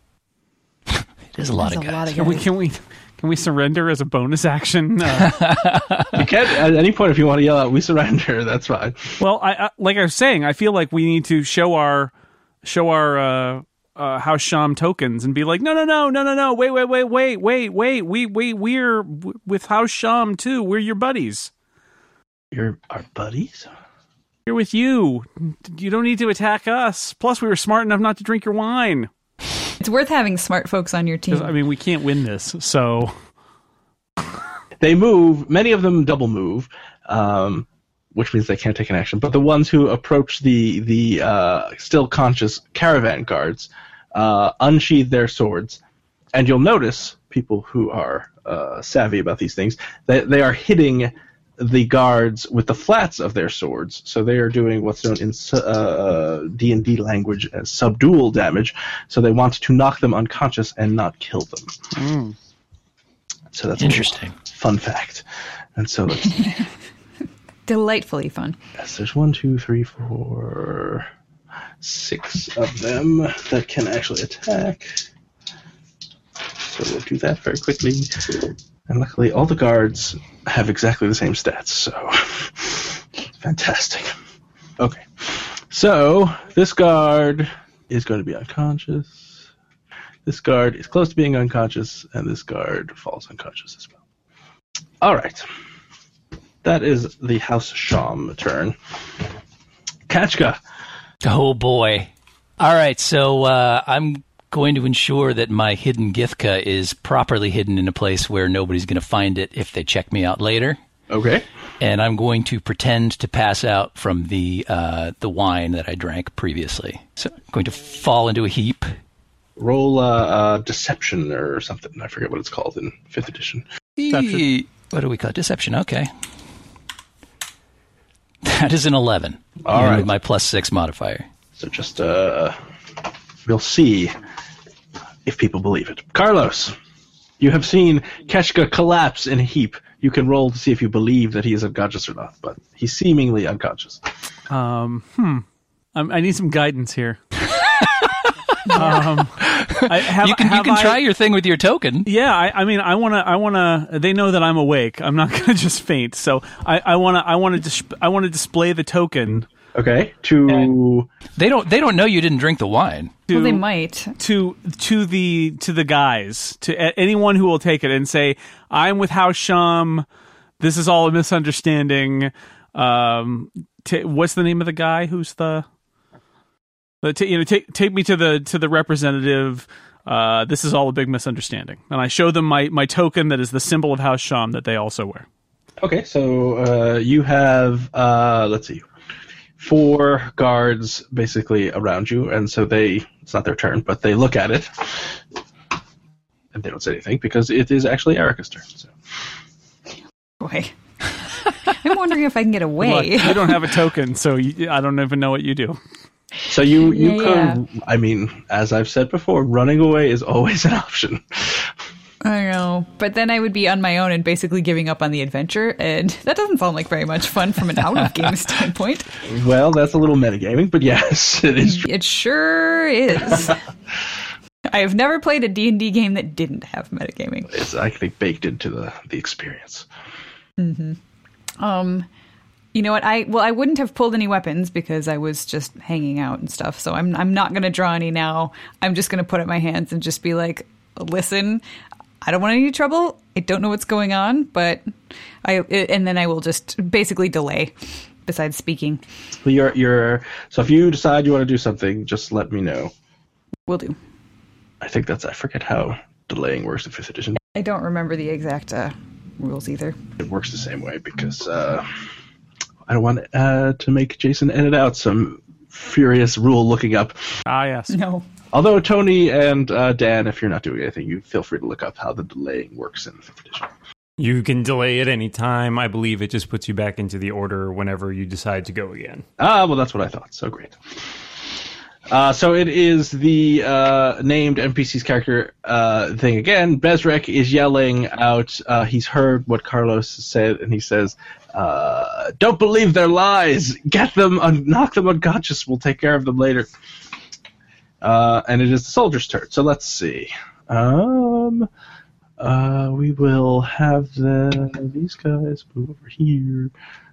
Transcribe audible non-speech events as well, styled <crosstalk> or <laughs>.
It is a lot There's of guys. <laughs> Can we can we can we surrender as a bonus <laughs> action? Uh, You can at any point if you want to yell out, "We surrender." That's fine. well, I, I like I was saying, I feel like we need to show our show our uh, uh, house sham tokens and be like, no, no, no, no, no, no, wait, wait, wait, wait, wait, wait, we we we're w- with house sham too. We're your buddies. You're our buddies. We're with you. You don't need to attack us. Plus, we were smart enough not to drink your wine. It's worth having smart folks on your 'Cause, team. I mean, we can't win this, so. They move. Many of them double move, um, which means they can't take an action. But the ones who approach the the uh, still conscious caravan guards uh, unsheathe their swords, and you'll notice people who are uh, savvy about these things they, they are hitting the guards with the flats of their swords. So they are doing what's known in D and D language as subdual damage. So they want to knock them unconscious and not kill them. So that's a little Interesting. Fun fact. And so let's Delightfully fun. Yes, there's one, two, three, four, six of them that can actually attack. So we'll do that very quickly. And luckily, all the guards have exactly the same stats, so <laughs> fantastic. Okay, so this guard is going to be unconscious. This guard is close to being unconscious, and this guard falls unconscious as well. All right. That is the House Sham turn. Kachka. Oh boy. All right, so uh, I'm going to ensure that my hidden Githka is properly hidden in a place where nobody's going to find it if they check me out later. Okay. And I'm going to pretend to pass out from the uh, the wine that I drank previously. So I'm going to fall into a heap. Roll uh, uh, deception or something. I forget what it's called in fifth edition. Deception. What do we call it? Deception. Okay. That is an 11. All even right. With my plus six modifier. So just uh, we'll see if people believe it. Carlos. You have seen Keshka collapse in a heap. You can roll to see if you believe that he is unconscious or not, but he's seemingly unconscious. Um, I need some guidance here. <laughs> um, I, have, you can you have can I- try your thing with your token. Yeah, I, I mean, I wanna, I wanna. They know that I'm awake. I'm not <laughs> gonna just faint. So I, I wanna, I wanna, dis- I wanna display the token Okay. To They don't they don't know you didn't drink the wine. to Well, they might. to to the to the guys to a- anyone who will take it and say, "I'm with House Shum. This is all a misunderstanding." Um, ta what's the name of the guy? Who's the the ta you know take take me to the to the representative. Uh, this is all a big misunderstanding, and I show them my my token that is the symbol of House Shum that they also wear. Okay, so uh, you have uh, let's see, four guards basically around you, and so they it's not their turn, but they look at it, and they don't say anything because it is actually Erica's turn. So. Boy. <laughs> I'm wondering if I can get Look, away. you don't <laughs> have a token, so you, I don't even know what you do. So you you Yeah. could I mean, as I've said before, running away is always <laughs> an option. <laughs> I know. But then I would be on my own and basically giving up on the adventure, and <laughs> that doesn't sound like very much fun from an out of game standpoint. Well, that's a little metagaming, but yes, <laughs> it is. True. It sure is. I have never played a D&D game that didn't have metagaming. It's I think baked into the the experience. Um, you know what? I well, I wouldn't have pulled any weapons because I was just hanging out and stuff. So I'm I'm not gonna draw any now. I'm just gonna put up my hands and just be like, listen, I don't want any trouble. I don't know what's going on, but I and then I will just basically delay. Besides speaking, But you're you're so if you decide you want to do something, just let me know. will do. I think that's I forget how delaying works in fifth edition. I don't remember the exact uh, rules either. It works the same way because uh, I don't want uh, to make Jason edit out some furious rule looking up. Ah, yes. No. Although Tony and uh, Dan, if you're not doing anything, you feel free to look up how the delaying works in fifth edition. You can delay at any time. I believe it just puts you back into the order whenever you decide to go again. Ah, well, that's what I thought. So great. Uh, so it is the uh, named NPC's character uh, thing again. Bezrek is yelling out. Uh, he's heard what Carlos said, and he says, uh, "Don't believe their lies. Get them, un- knock them unconscious. We'll take care of them later." Uh, and it is the soldier's turn. So let's see. Um, uh, we will have the these guys move over here.